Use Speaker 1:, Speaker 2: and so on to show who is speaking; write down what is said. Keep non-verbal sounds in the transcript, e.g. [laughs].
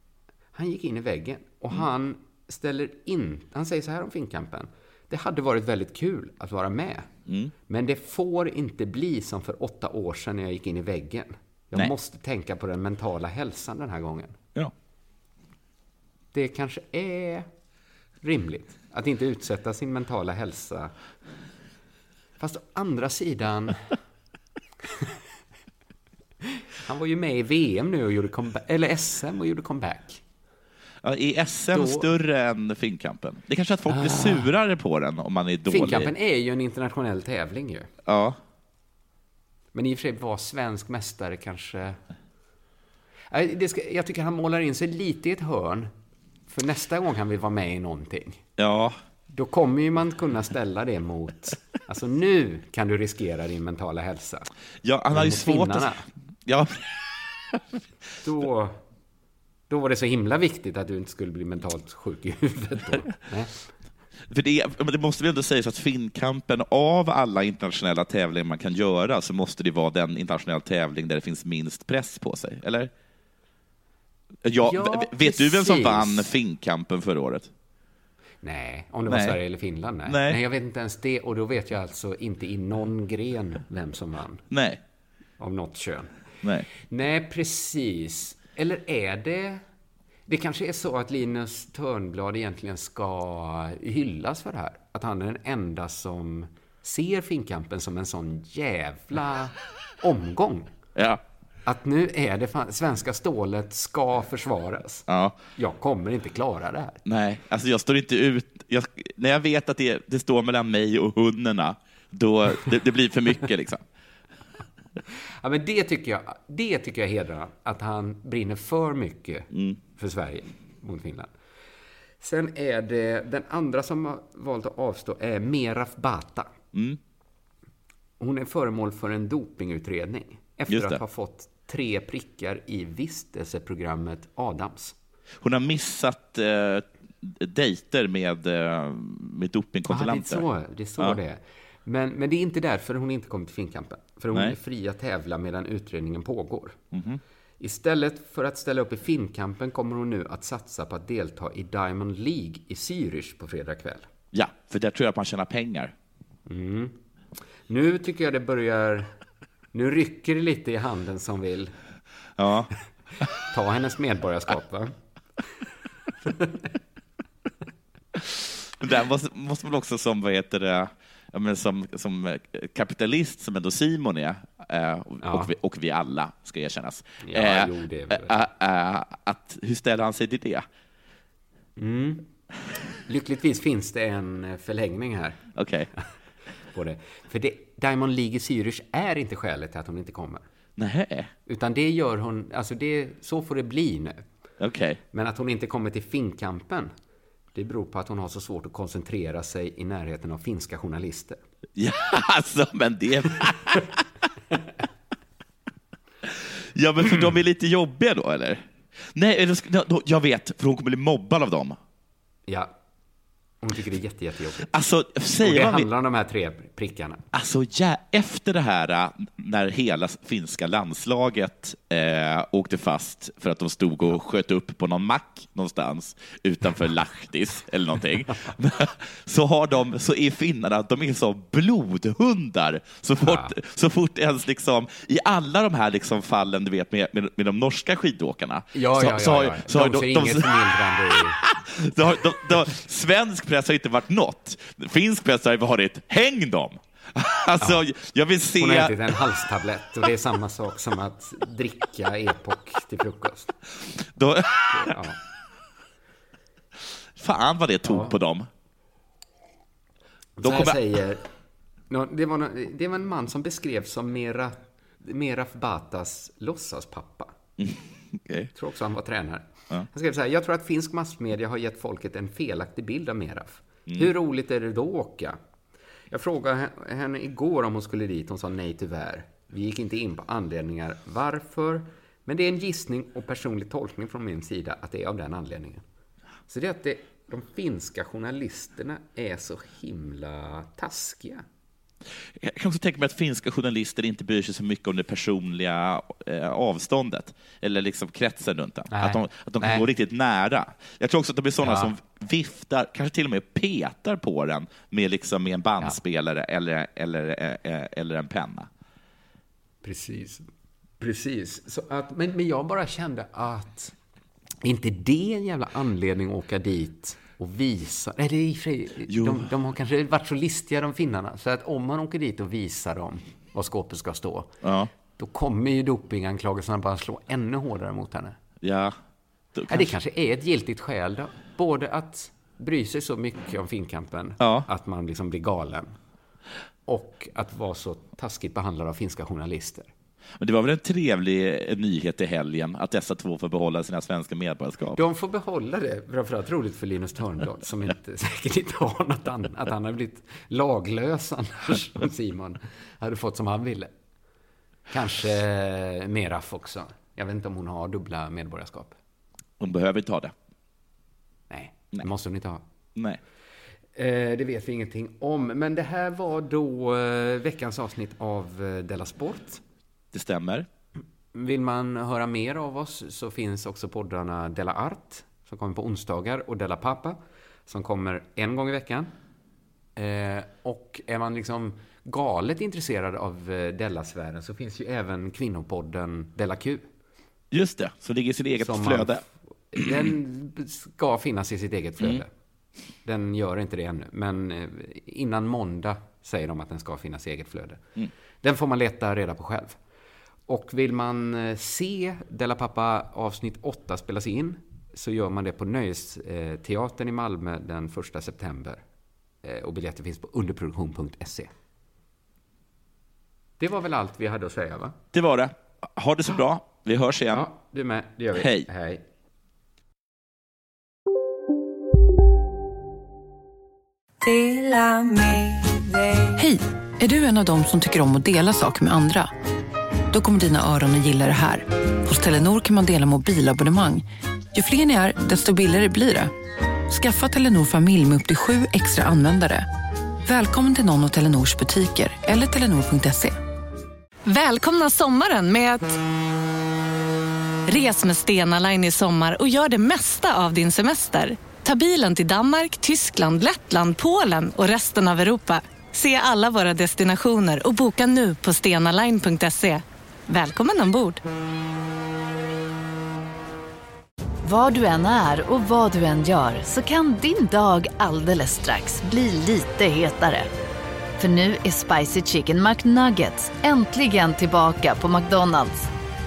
Speaker 1: Han gick in i väggen. Och mm. han ställer in, han säger så här om Finnkampen. Det hade varit väldigt kul att vara med.
Speaker 2: Mm.
Speaker 1: Men det får inte bli som för åtta år sedan när jag gick in i väggen. Jag Nej. måste tänka på den mentala hälsan den här gången.
Speaker 2: Ja.
Speaker 1: Det kanske är rimligt att inte utsätta sin mentala hälsa. Fast å andra sidan... [laughs] Han var ju med i VM nu och gjorde comeback, eller SM och gjorde comeback.
Speaker 2: Ja, är SM Då... större än Finnkampen? Det är kanske att folk blir ah. surare på den om man är dålig.
Speaker 1: Finnkampen är ju en internationell tävling ju.
Speaker 2: Ja.
Speaker 1: Men i och för sig var svensk mästare kanske... Ska, jag tycker han målar in sig lite i ett hörn. För nästa gång han vill vara med i någonting.
Speaker 2: Ja.
Speaker 1: Då kommer ju man kunna ställa det mot... Alltså nu kan du riskera din mentala hälsa.
Speaker 2: Ja, han har ju svårt att... Ja. [laughs]
Speaker 1: Då... Då var det så himla viktigt att du inte skulle bli mentalt sjuk i huvudet. Då. [laughs] Nej.
Speaker 2: För det, det, måste väl ändå sägas att Finnkampen, av alla internationella tävlingar man kan göra, så måste det vara den internationella tävling där det finns minst press på sig, eller? Ja, ja vet precis. du vem som vann Finnkampen förra året?
Speaker 1: Nej, om det var nej. Sverige eller Finland? Nej. nej. nej. jag vet inte ens det. Och då vet jag alltså inte i någon gren vem som vann.
Speaker 2: Nej.
Speaker 1: Av något kön.
Speaker 2: Nej.
Speaker 1: Nej, precis. Eller är det... Det kanske är så att Linus Törnblad egentligen ska hyllas för det här. Att han är den enda som ser Finnkampen som en sån jävla omgång.
Speaker 2: Ja.
Speaker 1: Att nu är det fan, svenska stålet ska försvaras.
Speaker 2: Ja.
Speaker 1: Jag kommer inte klara det här.
Speaker 2: Nej, alltså jag står inte ut. Jag, när jag vet att det, det står mellan mig och hundarna, då det, det blir för mycket liksom.
Speaker 1: Ja, men det tycker jag, det tycker jag hedrar att han brinner för mycket
Speaker 2: Mm.
Speaker 1: för Sverige mot Finland. Sen är det, den andra som har valt att avstå är Meraf Bata.
Speaker 2: Mm.
Speaker 1: Hon är föremål för en dopingutredning efter att ha fått tre prickar i vistelseprogrammet Adams.
Speaker 2: Hon har missat eh, dejter med, eh, med dopingkontrollanter.
Speaker 1: det är så det är. Så
Speaker 2: Ja.
Speaker 1: det. Men, men det är inte därför hon inte kommer till Finnkampen. För hon
Speaker 2: Nej.
Speaker 1: är fri att tävla medan utredningen pågår.
Speaker 2: Mhm.
Speaker 1: Istället för att ställa upp i Finnkampen kommer hon nu att satsa på att delta i Diamond League i Zürich på fredag kväll.
Speaker 2: Ja, för där tror jag att man tjänar pengar.
Speaker 1: Mm. Nu tycker jag det börjar... Nu rycker det lite i handen som vill
Speaker 2: Ja. [laughs]
Speaker 1: ta hennes medborgarskap, va? [laughs]
Speaker 2: Där måste, måste man också som, vad heter det, ja, men som, som eh, kapitalist, som ändå Simon är, eh, och,
Speaker 1: Ja.
Speaker 2: och, vi, och vi alla, ska erkännas.
Speaker 1: Ja,
Speaker 2: eh,
Speaker 1: jo, det
Speaker 2: eh, eh, att, hur ställer han sig till det?
Speaker 1: Mm. Lyckligtvis finns det en förlängning här.
Speaker 2: Okej. [laughs]
Speaker 1: På det. För det, Diamond League i Zürich är inte skälet till att hon inte kommer.
Speaker 2: Nej.
Speaker 1: Utan det gör hon, alltså det, så får det bli nu.
Speaker 2: Okej.
Speaker 1: Men att hon inte kommer till Finnkampen, det beror på att hon har så svårt att koncentrera sig i närheten av finska journalister. [laughs]
Speaker 2: Ja, alltså, men det... ja, men för de är lite jobbiga då, eller? Nej, jag vet, för hon kommer bli mobbad av dem.
Speaker 1: Ja. Hon tycker det är jätte, jättejobbigt.
Speaker 2: Alltså,
Speaker 1: Och det
Speaker 2: säger man...
Speaker 1: handlar om de här tre prickarna.
Speaker 2: Alltså, ja, efter det här, äh, när hela finska landslaget eh, åkte fast för att de stod och sköt upp på någon mack någonstans utanför [laughs] Lahtis eller någonting, [laughs] så, har de, så är finnarna, de är som blodhundar. Så fort, så fort ens liksom, i alla de här liksom fallen du vet med, med, med de norska skidåkarna,
Speaker 1: Ja,
Speaker 2: så,
Speaker 1: ja,
Speaker 2: så
Speaker 1: ja,
Speaker 2: har,
Speaker 1: ja.
Speaker 2: så har
Speaker 1: De ser inget förmildrande
Speaker 2: har, de, de, svensk press har inte varit något. Finsk press har varit häng dem. [laughs] Alltså, jag vill se...
Speaker 1: Hon har ätit en halstablett och det är samma sak som att dricka Epoch till frukost.
Speaker 2: Då...
Speaker 1: Ja.
Speaker 2: Fan vad det tog
Speaker 1: Ja.
Speaker 2: på dem.
Speaker 1: Här
Speaker 2: kommer-
Speaker 1: säger... Det var, nå- det var en man som beskrevs som Mera, Meraf Batas låtsaspappa.
Speaker 2: Okej.
Speaker 1: Jag tror också han var tränare. Han skrev så här, jag tror att finsk massmedia har gett folket en felaktig bild av Meraf.
Speaker 2: Mm.
Speaker 1: Hur roligt är det då att åka? Jag frågade he- henne igår om hon skulle dit. Hon sa nej tyvärr. Vi gick inte in på anledningar varför. Men det är en gissning och personlig tolkning från min sida att det är av den anledningen. Så det är att det, de finska journalisterna är så himla taskiga.
Speaker 2: Jag kan också tänka mig att finska journalister inte bryr sig så mycket om det personliga eh, avståndet, eller liksom kretsen runt.
Speaker 1: Nej.
Speaker 2: Att de, att de kan
Speaker 1: Nej.
Speaker 2: gå riktigt nära. Jag tror också att de är sådana
Speaker 1: Ja.
Speaker 2: som viftar, kanske till och med petar på den med, liksom, med en bandspelare eller, eller, eh, eh, eller en penna.
Speaker 1: Precis. Precis. Så att, men, men jag bara kände att är inte det en jävla anledning att åka dit och visa? Nej, det är i de, de har kanske varit så listiga, de finnarna, så att om man åker dit och visar dem var skåpet ska stå,
Speaker 2: Ja.
Speaker 1: då kommer ju dopinganklagelserna bara slå ännu hårdare mot henne.
Speaker 2: Ja. Då
Speaker 1: Ja, det kanske är ett giltigt skäl då. Både att bry sig så mycket om Finnkampen,
Speaker 2: Ja.
Speaker 1: att man liksom blir galen, och att vara så taskigt behandlad av finska journalister.
Speaker 2: Men det var väl en trevlig eh, nyhet i helgen att dessa två får behålla sina svenska medborgarskap.
Speaker 1: De får behålla det. Framförallt roligt för Linus Törnblad som inte, [laughs] säkert inte har något annat. Att han har blivit laglös annars om Simon hade fått som han ville. Kanske Meraf också. Jag vet inte om hon har dubbla medborgarskap.
Speaker 2: Hon behöver inte ha det.
Speaker 1: Nej, det måste hon inte ha.
Speaker 2: Nej.
Speaker 1: Eh, det vet vi ingenting om. Men det här var då eh, veckans avsnitt av eh, Della Sport.
Speaker 2: Det stämmer.
Speaker 1: Vill man höra mer av oss så finns också poddarna Della Art som kommer på onsdagar och Della Pappa som kommer en gång i veckan. Eh, och är man liksom galet intresserad av eh, Della-sfären så finns ju även kvinnopodden Della Q.
Speaker 2: Just det, som ligger i sitt eget
Speaker 1: Som man-
Speaker 2: flöde.
Speaker 1: Den ska finnas i sitt eget flöde.
Speaker 2: Mm.
Speaker 1: Den gör inte det ännu, men eh, innan måndag säger de att den ska finnas i eget flöde.
Speaker 2: Mm.
Speaker 1: Den får man leta reda på själv. Och vill man eh, se Della Pappa avsnitt 8 spelas in så gör man det på Nöjesteatern i Malmö den 1 september. Eh, och biljetter finns på underproduktion.se. Det var väl allt vi hade att säga, va?
Speaker 2: Det var det. Ha det så bra. Vi hörs igen.
Speaker 1: Ja, du med. Det gör vi.
Speaker 2: Hej.
Speaker 1: Hej.
Speaker 3: Hej! Är du en av dem som tycker om att dela saker med andra? Då kommer dina öron att gilla det här. Hos Telenor kan man dela mobilabonnemang. Ju fler ni är, desto billigare blir det. Skaffa Telenor familj med upp till sju extra användare. Välkommen till någon av Telenors butiker eller telenor.se.
Speaker 4: Välkomna sommaren med att... Res med Stena Line i sommar och gör det mesta av din semester. Ta bilen till Danmark, Tyskland, Lettland, Polen och resten av Europa. Se alla våra destinationer och boka nu på stenaline.se. Välkommen ombord!
Speaker 5: Var du än är och vad du än gör så kan din dag alldeles strax bli lite hetare. För nu är Spicy Chicken McNuggets äntligen tillbaka på McDonalds.